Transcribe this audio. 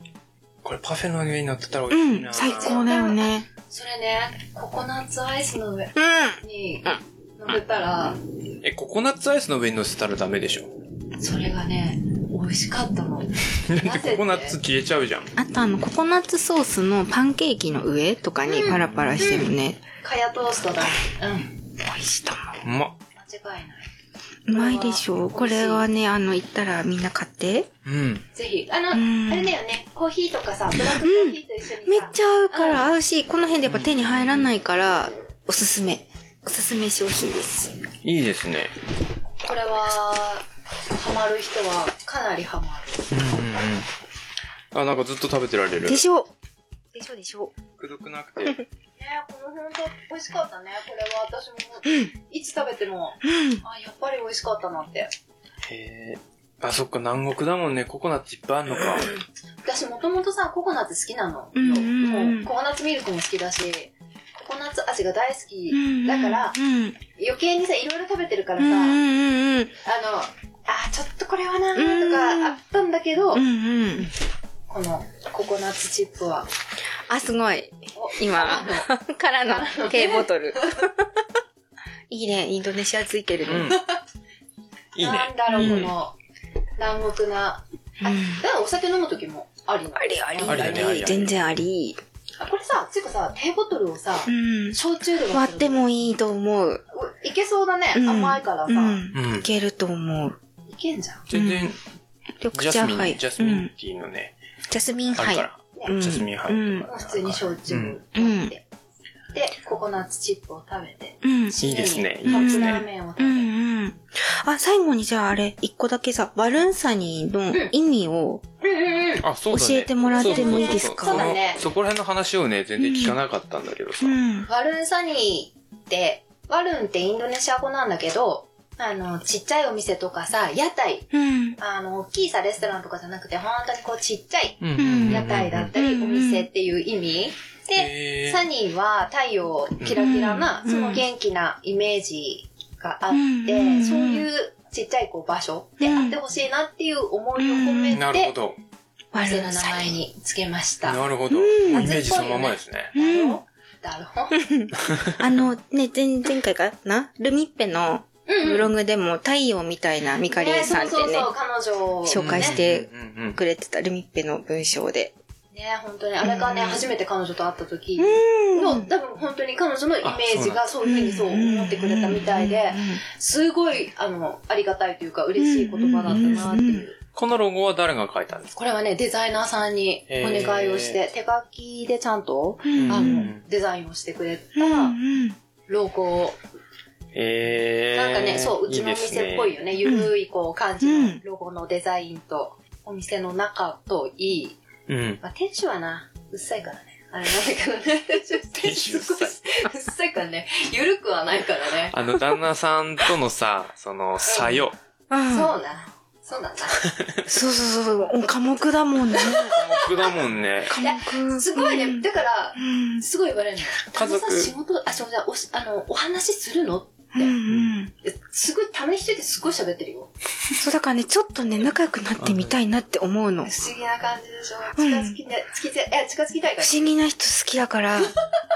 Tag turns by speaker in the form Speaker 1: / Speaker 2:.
Speaker 1: これパフェの上に乗ってたら美味しい
Speaker 2: うん
Speaker 1: な。。
Speaker 2: 最高だよね。
Speaker 3: それね、ココナッツアイスの上
Speaker 2: う
Speaker 3: に乗べたら、
Speaker 1: え、ココナッツアイスの上に乗せたらダメでしょ。
Speaker 3: それがね、美味しかった の。
Speaker 1: だってココナッツ消えちゃうじゃん。
Speaker 2: ん。あとあの、ココナッツソースのパンケーキの上とかにパラパラしてるね。
Speaker 3: カヤトーストだ。うん。
Speaker 2: 美味しいと思う。
Speaker 1: うまっ。
Speaker 3: 間違いない。
Speaker 2: うまいでしょこれはね、あの、行ったらみんな買って。
Speaker 1: うん。
Speaker 3: ぜひ。あの、
Speaker 2: うん
Speaker 3: あれだよね、コーヒーとかさ、ブラックコーヒーと一緒にさ、
Speaker 2: めっちゃ合うから合うし、この辺でやっぱ手に入らないから、おすすめ。おすすめ商品です。
Speaker 1: いいですね。
Speaker 3: これは、ハマる人はかなりハマる。
Speaker 1: うんうんうん。あ、なんかずっと食べてられる
Speaker 2: で。しょでしょでしょ
Speaker 1: くどくなくて。
Speaker 3: ねこの本当美味しかったね。これは私も、いつ食べても、
Speaker 2: うん。
Speaker 3: あ、やっぱり美味しかったなって。
Speaker 1: へえ。あ、そっか、南国だもんね。ココナッツいっぱいあんのか。
Speaker 3: 私もともとさ、ココナッツ好きなの。
Speaker 2: うんうんうん
Speaker 3: もうココナッツミルクも好きだし、ココナッツ味が大好き
Speaker 2: うん。
Speaker 3: だから、
Speaker 2: うん。うん
Speaker 3: 余計にさ、いろいろ食べてるから
Speaker 2: う
Speaker 3: さ、
Speaker 2: ん
Speaker 3: あの、
Speaker 2: うんうん。
Speaker 3: あ、ちょっとこれはな
Speaker 2: うん
Speaker 3: ーとかあったんだけど、
Speaker 2: うんうん。
Speaker 3: このココナッツチップは、
Speaker 2: あ、すごい。
Speaker 3: お
Speaker 2: 今、からの軽ボトル。 いいね、インドネシアついてる
Speaker 1: う
Speaker 2: ね
Speaker 1: ん。いい
Speaker 3: なん
Speaker 1: ね。
Speaker 3: だろう、こ
Speaker 1: うん
Speaker 3: の、南国な。
Speaker 2: う
Speaker 3: あ
Speaker 2: ん、
Speaker 3: でもお酒飲む時もありなの
Speaker 2: ありあり
Speaker 1: ありだねありだね
Speaker 2: 全然あり。
Speaker 3: あこれさ、つうかさ、ペーボトルをさ、
Speaker 2: うん。
Speaker 3: 焼酎で
Speaker 2: 割って
Speaker 3: る
Speaker 2: もいいと思う。
Speaker 3: おいけそうだね。
Speaker 2: うん
Speaker 3: 甘いからさ、
Speaker 2: うん。
Speaker 1: う
Speaker 2: い
Speaker 1: ん。
Speaker 2: けると思う。
Speaker 3: いけんじゃん。
Speaker 1: 全然、ジ
Speaker 2: 緑
Speaker 1: ャス
Speaker 2: 茶
Speaker 1: ミ
Speaker 2: 杯。
Speaker 1: ン、ジャスミ
Speaker 2: うん
Speaker 1: ンティーのね、
Speaker 2: ジャスミン
Speaker 1: ある
Speaker 2: 杯
Speaker 1: か。ら。
Speaker 2: うん
Speaker 1: ジャスミン杯
Speaker 2: うん
Speaker 3: もう普通に焼酎を飲んで、で、ココナッツチップを食べて、
Speaker 2: うん。
Speaker 1: いいですね
Speaker 3: 締めに
Speaker 2: いいですね
Speaker 3: カップラーメンを食
Speaker 2: う
Speaker 3: べて、
Speaker 2: んうん。あ、最後にじゃああれ、一個だけさ、バルンサニーの意味を、
Speaker 3: うんうんうん
Speaker 1: あ、そうだね。
Speaker 2: 教えてもらってもいいですか
Speaker 1: そうそうそう
Speaker 3: そうだね
Speaker 1: そこら辺の話をね、全然聞かなかったんだけどさ。
Speaker 2: うん。
Speaker 3: ワルンサニーって、ワルンってインドネシア語なんだけど、あの、ちっちゃいお店とかさ、屋台、
Speaker 2: うん。
Speaker 3: あの、大きいさ、レストランとかじゃなくて、本当にこう、ちっちゃい
Speaker 1: うん
Speaker 2: うん
Speaker 3: 屋台だったり、
Speaker 2: うん
Speaker 3: お店っていう意味。で、
Speaker 1: へー
Speaker 3: サニーは太陽キラキラな、
Speaker 2: うん
Speaker 3: その元気なイメージがあっ
Speaker 2: うん
Speaker 3: て、
Speaker 2: うんうん
Speaker 3: そういうちっちゃいこう場所であってほしいなっていう思いを込め
Speaker 1: なるほ
Speaker 3: て、
Speaker 1: ど。
Speaker 3: お店の名前につけました。な
Speaker 1: なるほど。も
Speaker 2: うん
Speaker 1: うイメージそのままですね。
Speaker 3: る
Speaker 2: うん
Speaker 3: ほど。なるほど。
Speaker 2: あの、ね、前、前回かなルミッペの
Speaker 3: うん
Speaker 2: ブログでも太陽みたいなミカリンさんって
Speaker 3: ねそう、そ
Speaker 2: ね
Speaker 3: うそう、彼女をね。
Speaker 2: 紹介して
Speaker 1: うんうんうん
Speaker 2: くれてたルミッペの文章で。
Speaker 3: ね、本当に。あれがね、
Speaker 2: うん
Speaker 3: 初めて彼女と会った時
Speaker 2: うん
Speaker 3: の、多分本当に彼女のイメージがそういうふうにそう思ってくれたみたいで、すごい、あの、ありがたいというか嬉しい言葉だったなって
Speaker 2: うんうん
Speaker 3: いうう。
Speaker 1: このロゴは誰が書いたんですか
Speaker 3: これはね、デザイナーさんにお願いをして、手書きでちゃんと、
Speaker 2: う
Speaker 3: あ
Speaker 2: ん
Speaker 1: う
Speaker 3: の
Speaker 1: ん、
Speaker 3: デザインをしてくれ
Speaker 2: うん
Speaker 3: たロゴを、
Speaker 1: えー。
Speaker 3: なんかね、そう、うちのお店っぽいよね。ゆるいこう感じ
Speaker 2: う
Speaker 3: の
Speaker 2: ん
Speaker 3: ロゴのデザインと、お店の中といい。
Speaker 1: いいですね。
Speaker 3: まあ、店主はな、うっさいからね。あれなんだけどね。
Speaker 1: 店主うっさい
Speaker 3: い。うっさいからね。ゆるくはないからね。
Speaker 1: うん。あの、旦那さんとの さ、その、さよ。
Speaker 2: うん
Speaker 3: そうな。そうなんだ
Speaker 2: そうそうそうそう。科目だもんね。
Speaker 1: 僕だもんね。
Speaker 2: 科
Speaker 3: な。
Speaker 2: 目。
Speaker 3: すごいうね。
Speaker 2: ん
Speaker 3: だから、
Speaker 2: うん
Speaker 3: すごい言われるの。
Speaker 1: 家族
Speaker 3: 旦那さん仕事、あ、すみません。おし、あの、お話しするの
Speaker 2: うんうん。
Speaker 3: すごい、ためにしといてすごい喋ってるよ。
Speaker 2: そうだからね、ちょっとね、仲良くなってみたいなって思うの。
Speaker 3: 不
Speaker 2: 不
Speaker 3: 思議な感じでしょ。
Speaker 2: うん
Speaker 3: 近づきね、近づき、え、近づきたいから。
Speaker 2: 思議な人好きだから。
Speaker 1: 旦